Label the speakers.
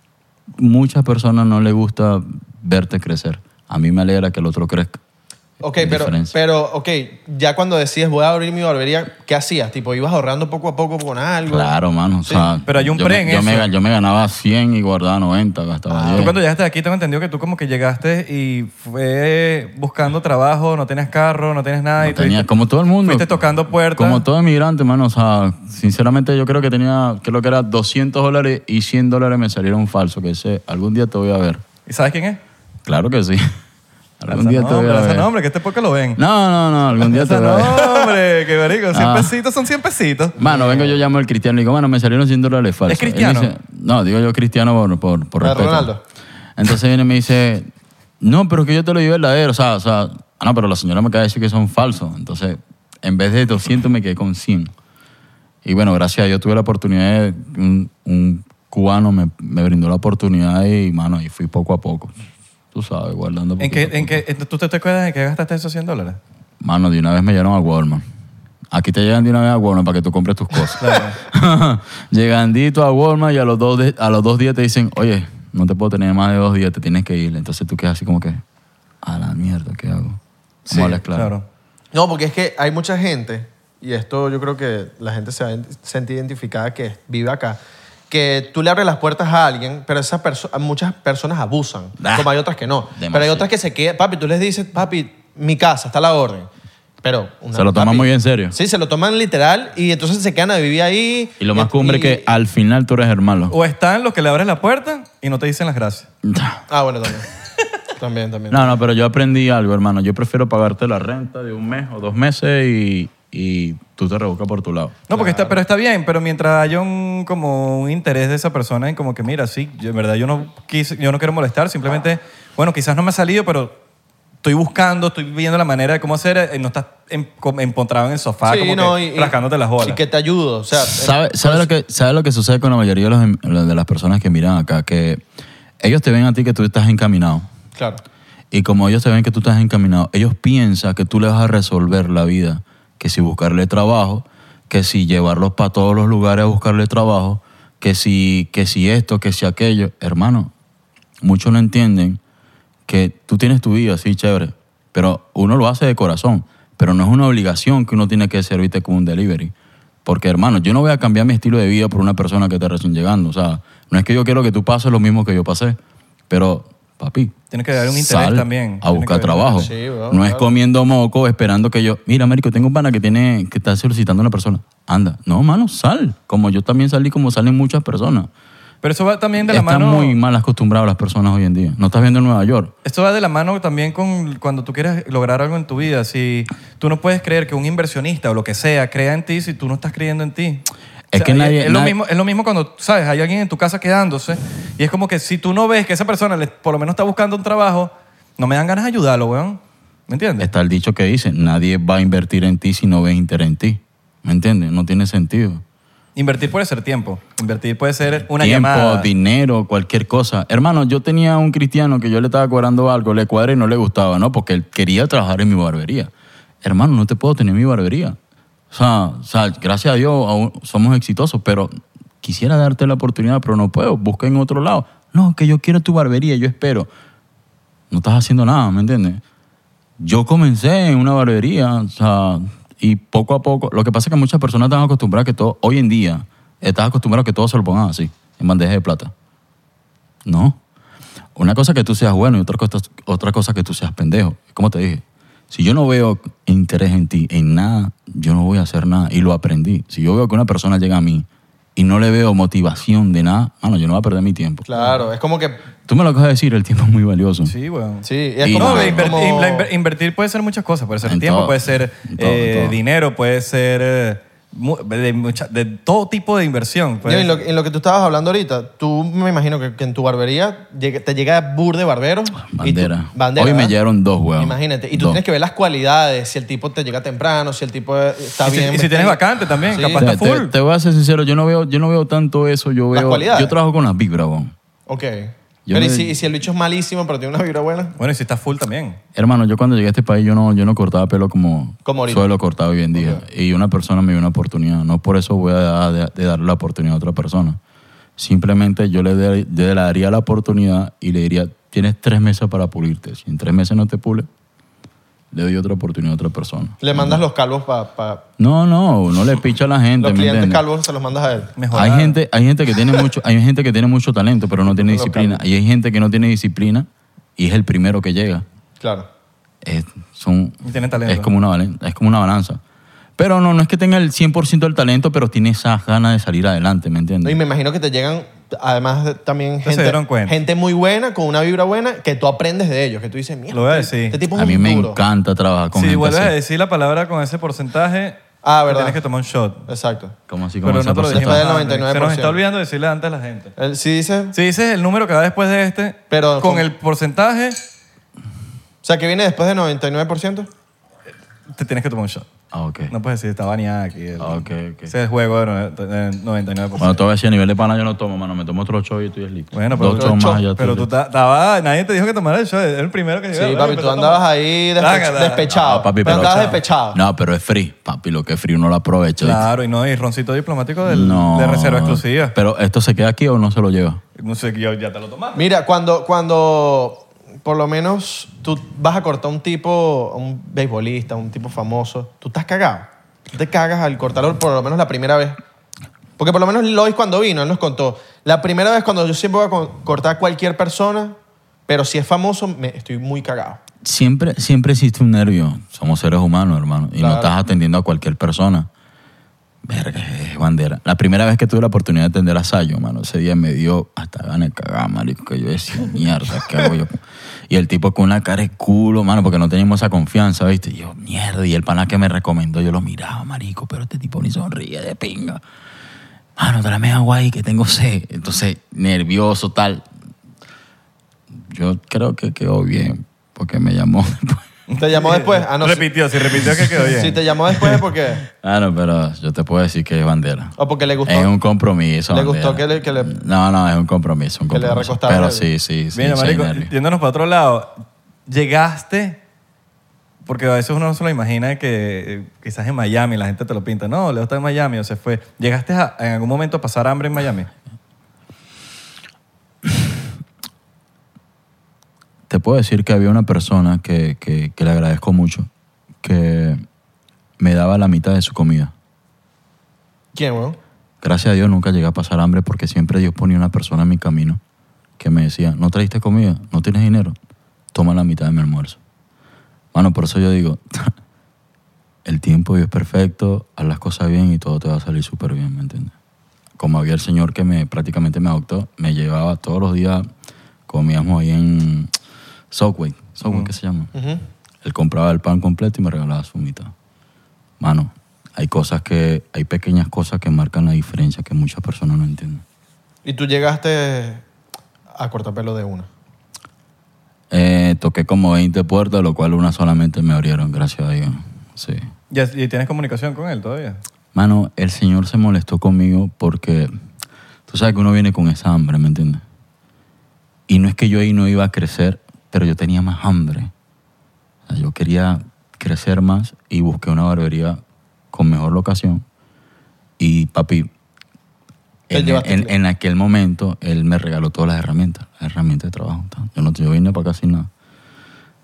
Speaker 1: muchas personas no les gusta verte crecer. A mí me alegra que el otro crezca.
Speaker 2: Ok,
Speaker 1: Hay
Speaker 2: pero,
Speaker 1: diferencia.
Speaker 2: pero, ok, ya cuando decides voy a abrir mi barbería, ¿qué hacías? Tipo, ibas ahorrando poco a poco con algo.
Speaker 1: Claro, mano. o sea,
Speaker 3: pero hay un
Speaker 1: yo
Speaker 3: pre en
Speaker 1: me, yo me
Speaker 3: eso. Ah,
Speaker 1: ga- yo me ganaba 100 y guardaba 90, gastaba
Speaker 3: Tú
Speaker 1: 10.
Speaker 3: cuando llegaste aquí tengo entendido que tú como que llegaste y fue buscando trabajo, no tenías carro, no tenías nada. y
Speaker 1: No tenía,
Speaker 3: tuviste-
Speaker 1: como todo el mundo.
Speaker 3: Fuiste tocando puertas.
Speaker 1: Como todo emigrante, mano. O sea, sinceramente yo creo que tenía, creo que era 200 dólares y 100 dólares me salieron falsos. Que sé, algún día te voy a ver.
Speaker 3: ¿Y sabes quién es?
Speaker 1: Claro que sí. Algún
Speaker 3: Lanza
Speaker 1: día te voy
Speaker 3: nombre,
Speaker 1: a
Speaker 3: lanza
Speaker 1: ver.
Speaker 3: nombre, que este poco lo ven.
Speaker 1: No, no, no, algún día te
Speaker 3: Lanza
Speaker 1: voy a ver.
Speaker 3: nombre, que marico, 100
Speaker 1: Ah.
Speaker 3: pesitos son 100 pesitos.
Speaker 1: Mano, vengo yo llamo al cristiano y digo, mano, me salieron 100 dólares falsos.
Speaker 3: ¿Es cristiano?
Speaker 1: Él dice- no, digo yo cristiano por, por, por
Speaker 2: Ah,
Speaker 1: respeto.
Speaker 2: Ronaldo.
Speaker 1: Entonces viene y me dice, no, pero es que yo te lo llevé verdadero. O sea, o sea, ah, no, pero la señora me acaba de decir que son falsos. Entonces, en vez de 200 me quedé con 100. Y bueno, gracias a Dios tuve la oportunidad, de, un, un cubano me, me brindó la oportunidad y, mano, y fui poco a poco. Tú tú sabes, guardando.
Speaker 3: ¿En
Speaker 1: poquito
Speaker 3: qué,
Speaker 1: a
Speaker 3: en
Speaker 1: poco.
Speaker 3: qué- ¿Tú te acuerdas en qué gastaste esos 100 dólares?
Speaker 1: Mano, de una vez me llegaron a Walmart. Aquí te llegan de una vez a Walmart para que tú compres tus cosas.
Speaker 3: Claro.
Speaker 1: Llegandito a Walmart y a los, dos de- a los dos días te dicen, oye, no te puedo tener más de dos días, te tienes que ir. Entonces tú quedas así como que, a la mierda, ¿qué hago? ¿Cómo hablas claro?
Speaker 2: No, porque es que hay mucha gente, y esto yo creo que la gente se va a sentir identificada que vive acá, que tú le abres las puertas a alguien, pero esas perso- muchas personas abusan.
Speaker 1: Ah,
Speaker 2: como hay otras que no. Pero hay
Speaker 1: demasiado.
Speaker 2: otras que se quedan. Papi, tú les dices, papi, mi casa, está a la orden. Pero. una-
Speaker 1: Se lo toman
Speaker 2: papi-
Speaker 1: muy en serio.
Speaker 2: Sí, se lo toman literal y entonces se quedan a vivir ahí.
Speaker 1: Y lo más
Speaker 2: Y-
Speaker 1: cumbre es que
Speaker 2: y-
Speaker 1: al final tú eres hermano.
Speaker 3: O están los que le abres la puerta y no te dicen las gracias.
Speaker 2: Ah, bueno, también. también, también.
Speaker 1: No, no, pero yo aprendí algo, hermano. Yo prefiero pagarte la renta de un mes o dos meses y, y tú te rebuscas por tu lado.
Speaker 3: No, porque está, pero está bien, pero mientras haya un, como un interés de esa persona en como que, mira, sí, yo, en verdad yo no, quise, yo no quiero molestar, simplemente, bueno, quizás no me ha salido, pero estoy buscando, estoy viendo la manera de cómo hacer, eh, no estás en- como empotrado en el sofá,
Speaker 2: Sí,
Speaker 3: como
Speaker 2: no,
Speaker 3: que
Speaker 2: y- y-
Speaker 3: rascándote las bolas.
Speaker 2: Y que te ayudo. O sea,
Speaker 1: ¿Sabes sabe lo, que- sabe lo que sucede con la mayoría de, los em- de las personas que miran acá? Que ellos te ven a ti que tú estás encaminado.
Speaker 2: claro.
Speaker 1: Y como ellos te ven que tú estás encaminado, ellos piensan que tú le vas a resolver la vida. Que si buscarle trabajo, que si llevarlos para todos los lugares a buscarle trabajo, que si, que si esto, que si aquello. Hermano, muchos no entienden que tú tienes tu vida, sí, chévere. Pero uno lo hace de corazón. Pero no es una obligación que uno tiene que servirte con un delivery. Porque, hermano, yo no voy a cambiar mi estilo de vida por una persona que está recién llegando. O sea, no es que yo quiero que tú pases lo mismo que yo pasé. Pero, papi,
Speaker 3: Tiene que haber un interés
Speaker 1: Sal
Speaker 3: también.
Speaker 1: A
Speaker 3: Tiene
Speaker 1: buscar
Speaker 3: que haber-
Speaker 1: trabajo.
Speaker 2: Sí, weón,
Speaker 1: no
Speaker 2: claro.
Speaker 1: es comiendo moco esperando que yo. Mira, Américo, tengo un pana que tiene, que está solicitando a una persona. Anda. No, mano, sal. Como yo también salí, como salen muchas personas.
Speaker 3: Pero eso va también de la
Speaker 1: Están
Speaker 3: mano...
Speaker 1: muy mal acostumbradas las personas hoy en día. No estás viendo en Nueva York.
Speaker 3: Esto va de la mano también con cuando tú quieres lograr algo en tu vida. Si tú no puedes creer que un inversionista o lo que sea crea en ti si tú no estás creyendo en ti.
Speaker 1: Es que nadie-
Speaker 3: es, lo
Speaker 1: nadie-
Speaker 3: mismo, es lo mismo cuando, ¿sabes? Hay alguien en tu casa quedándose y es como que si tú no ves que esa persona le- por lo menos está buscando un trabajo, no me dan ganas de ayudarlo, weón. ¿Me entiendes?
Speaker 1: Está el dicho que dice: nadie va a invertir en ti si no ves interés en ti. ¿Me entiendes? No tiene sentido.
Speaker 3: Invertir puede ser tiempo. Invertir puede ser una
Speaker 1: tiempo,
Speaker 3: llamada.
Speaker 1: dinero, cualquier cosa. Hermano, yo tenía un cristiano que yo le estaba cobrando algo, le cuadré y no le gustaba, ¿no? Porque él quería trabajar en mi barbería. Hermano, no te puedo tener en mi barbería. O sea, o sea, gracias a Dios aún somos exitosos, pero quisiera darte la oportunidad, pero no puedo. Busca en otro lado. No, que yo quiero tu barbería, yo espero. No estás haciendo nada, ¿me entiendes? Yo comencé en una barbería, o sea, y poco a poco. Lo que pasa es que muchas personas están acostumbradas que todo, hoy en día, estás acostumbrado a que todo se lo pongan así, en bandeja de plata. No. Una cosa es que tú seas bueno y otra cosa, otra cosa es que tú seas pendejo. Como te dije, si yo no veo interés en ti, en nada, yo no voy a hacer nada. Y lo aprendí. Si yo veo que una persona llega a mí y no le veo motivación de nada, mano, yo no voy a perder mi tiempo.
Speaker 2: Claro. Es como que.
Speaker 1: Tú me lo acabas de decir, el tiempo es muy valioso.
Speaker 3: Sí, weón.
Speaker 2: Sí, es
Speaker 1: Y-
Speaker 2: como.
Speaker 3: No,
Speaker 1: Claro.
Speaker 3: de invertir,
Speaker 2: como-
Speaker 3: la inver- invertir puede ser muchas cosas. Puede ser
Speaker 1: En
Speaker 3: tiempo,
Speaker 1: todo.
Speaker 3: puede ser
Speaker 1: En todo, en
Speaker 3: eh,
Speaker 1: todo.
Speaker 3: dinero, puede ser eh, mu- de, mucha- de todo tipo de inversión. pues. puede
Speaker 2: Yo, en, lo,
Speaker 3: ser.
Speaker 2: en lo que tú estabas hablando ahorita, tú me imagino que, que en tu barbería llegue- te llega bur de barbero. y tú-
Speaker 1: Bandera.
Speaker 2: bandera,
Speaker 1: Hoy me
Speaker 2: ¿verdad?
Speaker 1: llegaron dos, weón.
Speaker 2: Imagínate. Y tú
Speaker 1: Dos.
Speaker 2: tienes que ver las cualidades, si el tipo te llega temprano, si el tipo eh, está
Speaker 3: Y si-
Speaker 2: bien.
Speaker 3: y si
Speaker 2: vestido.
Speaker 3: tienes vacante también, capaz-
Speaker 1: Te,
Speaker 3: Está
Speaker 1: te-
Speaker 3: full.
Speaker 1: te voy a ser sincero, yo no veo, yo no veo tanto eso. Yo
Speaker 2: Las
Speaker 1: veo.
Speaker 2: cualidades.
Speaker 1: Yo trabajo con las vibras, weón.
Speaker 2: Ok.
Speaker 1: Yo
Speaker 2: pero ¿y,
Speaker 1: me-
Speaker 2: si, y si el bicho es malísimo, pero tiene una vibra buena.
Speaker 3: Bueno, y si estás full también.
Speaker 1: Hermano, yo cuando llegué a este país, yo no, yo no cortaba pelo como
Speaker 2: Como ahorita.
Speaker 1: suelo cortar hoy en día. Y una persona me dio una oportunidad. No por eso voy a dejar de, de darle la oportunidad a otra persona. Simplemente yo le, de- le daría la oportunidad y le diría, tienes tres meses para pulirte. Si en tres meses no te pules, le doy otra oportunidad a otra persona.
Speaker 2: Le mandas los calvos para.
Speaker 1: No, no, no le picha a la gente.
Speaker 2: los
Speaker 1: ¿me
Speaker 2: clientes
Speaker 1: entiendes?
Speaker 2: calvos se los mandas a él.
Speaker 3: Mejorar.
Speaker 1: Hay gente, hay gente que tiene mucho, hay gente que tiene mucho talento, pero no tiene
Speaker 2: Local.
Speaker 1: disciplina. Y hay gente que no tiene disciplina y es el primero que llega.
Speaker 2: Claro.
Speaker 1: Es, son,
Speaker 3: Y tiene talento.
Speaker 1: es como una balen- es como una balanza. Pero no, no es que tenga el 100% del talento, pero tiene esas ganas de salir adelante, ¿me
Speaker 2: No, Y
Speaker 1: entiendes?
Speaker 2: me imagino que te llegan, además de- también
Speaker 3: se
Speaker 2: gente,
Speaker 3: dieron cuenta.
Speaker 2: gente muy buena, con una vibra buena, que tú aprendes de ellos, que tú dices, mierda,
Speaker 3: Lo voy a
Speaker 2: este-
Speaker 3: decir.
Speaker 2: este tipo es
Speaker 1: A
Speaker 2: un
Speaker 1: mí me
Speaker 2: duro".
Speaker 1: encanta trabajar con
Speaker 3: si
Speaker 1: gente
Speaker 3: vuelves a
Speaker 1: así.
Speaker 3: decir la palabra con ese porcentaje,
Speaker 2: Ah,
Speaker 3: te
Speaker 2: verdad.
Speaker 3: tienes que tomar un shot.
Speaker 2: Exacto.
Speaker 1: Como así, como
Speaker 3: Pero
Speaker 1: esa
Speaker 3: no te lo
Speaker 1: cosa
Speaker 3: dijimos
Speaker 1: está-
Speaker 2: Está del
Speaker 3: antes. Se nos
Speaker 2: 99%.
Speaker 3: está olvidando decirle antes a la gente.
Speaker 2: Él sí dice,
Speaker 3: Si dices el número que va después de este,
Speaker 2: Pero
Speaker 3: con
Speaker 2: con-
Speaker 3: el porcentaje,
Speaker 2: o sea, que viene después del 99%.
Speaker 3: te tienes que tomar un shot.
Speaker 1: Ah, ok.
Speaker 3: No puedes decir, está baneada aquí. El-
Speaker 1: Ah, ok, ok.
Speaker 3: Ese es el juego eh, del 99%.
Speaker 1: Bueno, te voy a decir, a nivel de pana yo no tomo, mano. Me tomo otro show y tú y es listo.
Speaker 3: Bueno, pero,
Speaker 1: Dos
Speaker 3: tú,
Speaker 1: shows más y ya
Speaker 3: pero tú
Speaker 1: estoy listo.
Speaker 3: ta- estaba- nadie te dijo que tomara el show, era el primero que llegó.
Speaker 2: Sí,
Speaker 3: Bueno,
Speaker 2: papi, tú
Speaker 3: empezó a
Speaker 2: andabas
Speaker 3: tomar.
Speaker 2: ahí despe-
Speaker 3: Tácata.
Speaker 2: despechado.
Speaker 1: No, Ah, papi,
Speaker 2: pero
Speaker 1: pero-
Speaker 2: andabas despechado.
Speaker 1: No, pero es free. Papi, lo que es free uno lo aprovecha. ¿viste?
Speaker 3: Claro, y no, y roncito diplomático del-
Speaker 1: No.
Speaker 3: de reserva exclusiva.
Speaker 1: Pero esto se queda aquí o no se lo lleva.
Speaker 3: No sé, yo ya te lo tomaste.
Speaker 2: Mira, cuando, cuando por lo menos tú vas a cortar a un tipo, a un beisbolista, a un tipo famoso, tú estás cagado. Tú te cagas al cortarlo por lo menos la primera vez. Porque por lo menos Lois cuando vino, él nos contó. La primera vez cuando yo siempre voy a co- cortar a cualquier persona, pero si es famoso, me, estoy muy cagado.
Speaker 1: Siempre, siempre existe un nervio. Somos seres humanos, hermano. Y
Speaker 2: Claro.
Speaker 1: no estás atendiendo a cualquier persona. Verga, es bandera. La primera vez que tuve la oportunidad de atender a Sayo, mano, ese día me dio hasta ganas de cagar, marico, que yo decía, mierda, ¿qué hago yo? Y el tipo con una cara de culo, mano, porque no teníamos esa confianza, ¿viste? Y yo, mierda, y el pana que me recomendó, yo lo miraba, marico, pero este tipo ni sonríe de pinga. Mano, tráeme agua ahí que tengo sed. Entonces, nervioso, tal. Yo creo que quedó bien, porque me llamó después.
Speaker 2: Te llamó después. Ah, no, si-
Speaker 3: repitió, si repitió que quedó bien.
Speaker 2: Si te llamó después es porque,
Speaker 1: Claro, Ah, pero yo te puedo decir que es bandera.
Speaker 2: o porque le gustó.
Speaker 1: Es un compromiso.
Speaker 2: ¿Le
Speaker 1: bandera.
Speaker 2: gustó que le- que le-
Speaker 1: No, no, es un compromiso. Un
Speaker 2: que le
Speaker 1: compromiso.
Speaker 2: recostaron
Speaker 1: Pero
Speaker 2: el-
Speaker 1: sí, sí, sí.
Speaker 3: Mira,
Speaker 1: sí hay
Speaker 3: marico,
Speaker 1: nervio.
Speaker 3: yéndonos para otro lado, llegaste, porque a veces uno no se lo imagina que eh, quizás en Miami la gente te lo pinta. No, Leo está en Miami o se fue. ¿Llegaste a- en algún momento a pasar hambre en Miami?
Speaker 1: Te puedo decir que había una persona que, que- que le agradezco mucho, que me daba la mitad de su comida.
Speaker 2: ¿Quién, weón?
Speaker 1: Gracias a Dios nunca llegué a pasar hambre porque siempre Dios ponía una persona en mi camino que me decía, no trajiste comida, no tienes dinero, toma la mitad de mi almuerzo. Bueno, por eso yo digo, el tiempo de Dios es perfecto, haz las cosas bien y todo te va a salir súper bien, ¿me entiendes? Como había el señor que me prácticamente me adoptó, me llevaba todos los días, comíamos ahí en Subway, Subway, ¿qué se llama?
Speaker 2: Ujú.
Speaker 1: Él compraba el pan completo y me regalaba su mitad. Mano, hay cosas que, hay pequeñas cosas que marcan la diferencia que muchas personas no entienden.
Speaker 2: Y tú llegaste a cortar pelo de una.
Speaker 1: Eh, toqué como 20 puertas, lo cual una solamente me abrieron, gracias a Dios. Sí.
Speaker 3: ¿Y, as- y tienes comunicación con él todavía?
Speaker 1: Mano, el Señor se molestó conmigo porque tú sabes que uno viene con esa hambre, ¿me entiendes? Y no es que yo ahí no iba a crecer, pero yo tenía más hambre. O sea, yo quería crecer más y busqué una barbería con mejor locación. Y papi,
Speaker 2: Te
Speaker 1: en,
Speaker 2: llevaste
Speaker 1: en-
Speaker 2: cliente.
Speaker 1: en aquel momento él me regaló todas las herramientas, las herramientas de trabajo. tal. Yo no yo vine para acá sin nada.